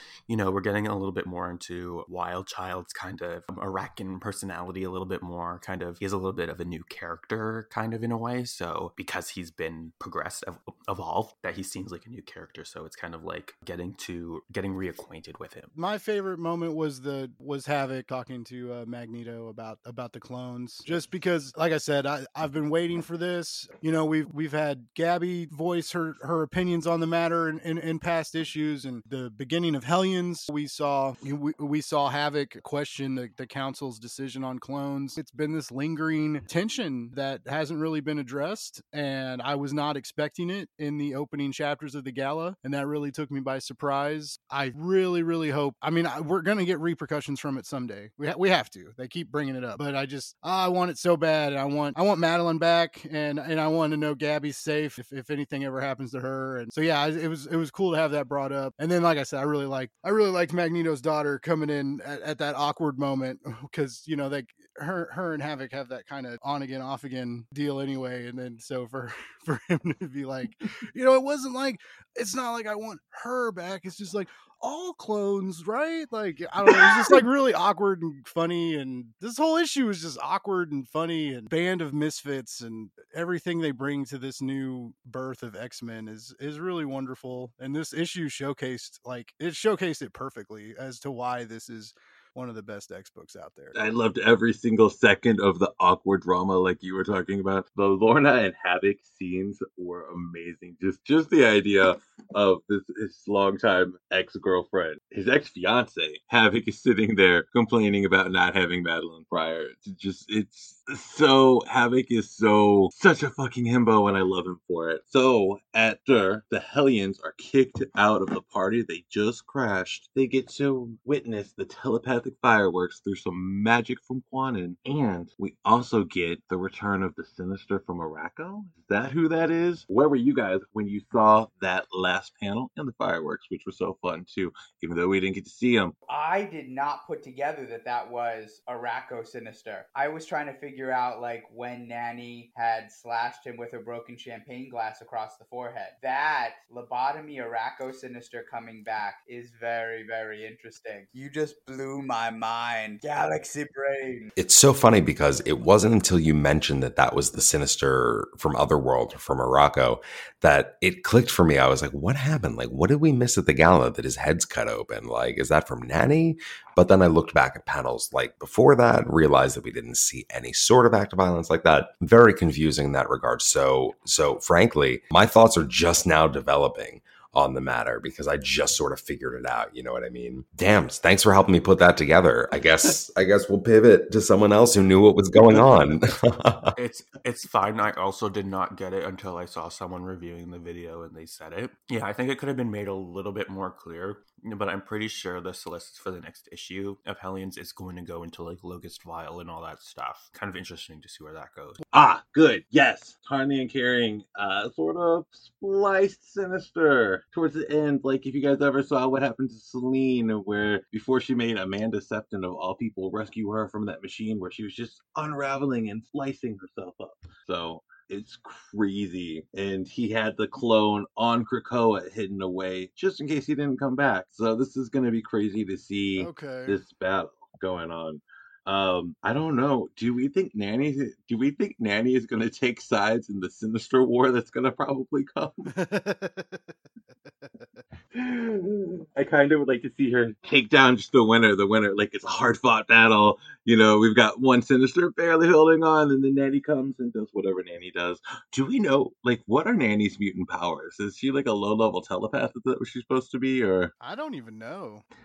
you know, we're getting a little bit more into Wild Child's kind of Arakan personality a little bit more. Kind of, he's a little bit of a new character, kind of in a way. So because he's been progressed, ev- evolved, that he seems like a new character. So it's kind of like getting to getting reacquainted with him. My favorite moment was the was Havoc talking to uh, Magneto about about the clones. Just because, like I said, I, I've been waiting for this. You know, we've we've had Gabby voice her her opinions on the matter in, in, in past issues, and the beginning of Hellions, we saw we, we saw Havoc question the, the council's decision on clones. It's been this lingering tension that hasn't really been addressed, and I was not expecting it in the opening chapters of the gala, and that really took me by surprise. I really, really hope. I mean, I, we're gonna get repercussions from it someday. We ha- we have to. They keep bringing it up, but I just ah, I want it so bad. And I want I want Madelyne back, and and I want to know Gabby's safe if, if anything ever happens to her. And so yeah, it was it was cool to have that brought up. And then like I said, I really like I really liked Magneto's daughter coming in at, at that awkward moment because you know they her her and Havoc have that kind of on again off again deal anyway. And then so for for him to be like, you know, it wasn't like it's not like I want her back. It's just like all clones, right? Like I don't know, it's just like really awkward and funny, and this whole issue is just awkward and funny, and band of misfits, and everything they bring to this new birth of X Men is is really wonderful. And this issue showcased like it showcased it perfectly as to why this is one of the best X books out there. I loved every single second of the awkward drama, like you were talking about. The Lorna and Havoc scenes were amazing. Just, just the idea of this his longtime ex girlfriend, his ex fiance. Havoc is sitting there complaining about not having Madelyne Pryor. It's just, it's so Havoc is so such a fucking himbo, and I love him for it. So after the Hellions are kicked out of the party they just crashed, they get to witness the telepathic fireworks through some magic from Kwannon, and we also get the return of the Sinister from Arakko. Is that who that is? Where were you guys when you saw that last panel and the fireworks, which were so fun too, even though we didn't get to see them? I did not put together that that was Arakko Sinister. I was trying to figure out like when Nanny had slashed him with a broken champagne glass across the forehead. That lobotomy Arakko Sinister coming back is very, very interesting. You just blew my mind. Galaxy brain. It's so funny because it wasn't until you mentioned that that was the sinister from Otherworld from Arakko that it clicked for me. I was like, what happened? Like, what did we miss at the gala that his head's cut open? Like, is that from Nanny? But then I looked back at panels like before that, realized that we didn't see any sort of act of violence like that. Very confusing in that regard. So, so frankly, my thoughts are just now developing on the matter because I just sort of figured it out. You know what I mean? Damn, thanks for helping me put that together. I guess I guess we'll pivot to someone else who knew what was going on. it's it's fine. I also did not get it until I saw someone reviewing the video and they said it. Yeah, I think it could have been made a little bit more clear, but I'm pretty sure the solicits for the next issue of Hellions is going to go into like Locus Vile and all that stuff. Kind of interesting to see where that goes. Ah, good. Yes. Tarn the Uncaring uh sort of spliced sinister towards the end. Like if you guys ever saw what happened to Selene, where before she made Amanda Sefton of all people rescue her from that machine where she was just unraveling and slicing herself up. So it's crazy. And he had the clone on Krakoa hidden away just in case he didn't come back. So this is gonna be crazy to see Okay. this battle going on. Um, I don't know. Do we think Nanny? Do we think Nanny is going to take sides in the Sinister War that's going to probably come? I kind of would like to see her take down just the winner. The winner, like it's a hard fought battle. You know, we've got one sinister barely holding on, and then Nanny comes and does whatever Nanny does. Do we know, like, what are Nanny's mutant powers? Is she like a low level telepath? Is that what she's supposed to be, or I don't even know.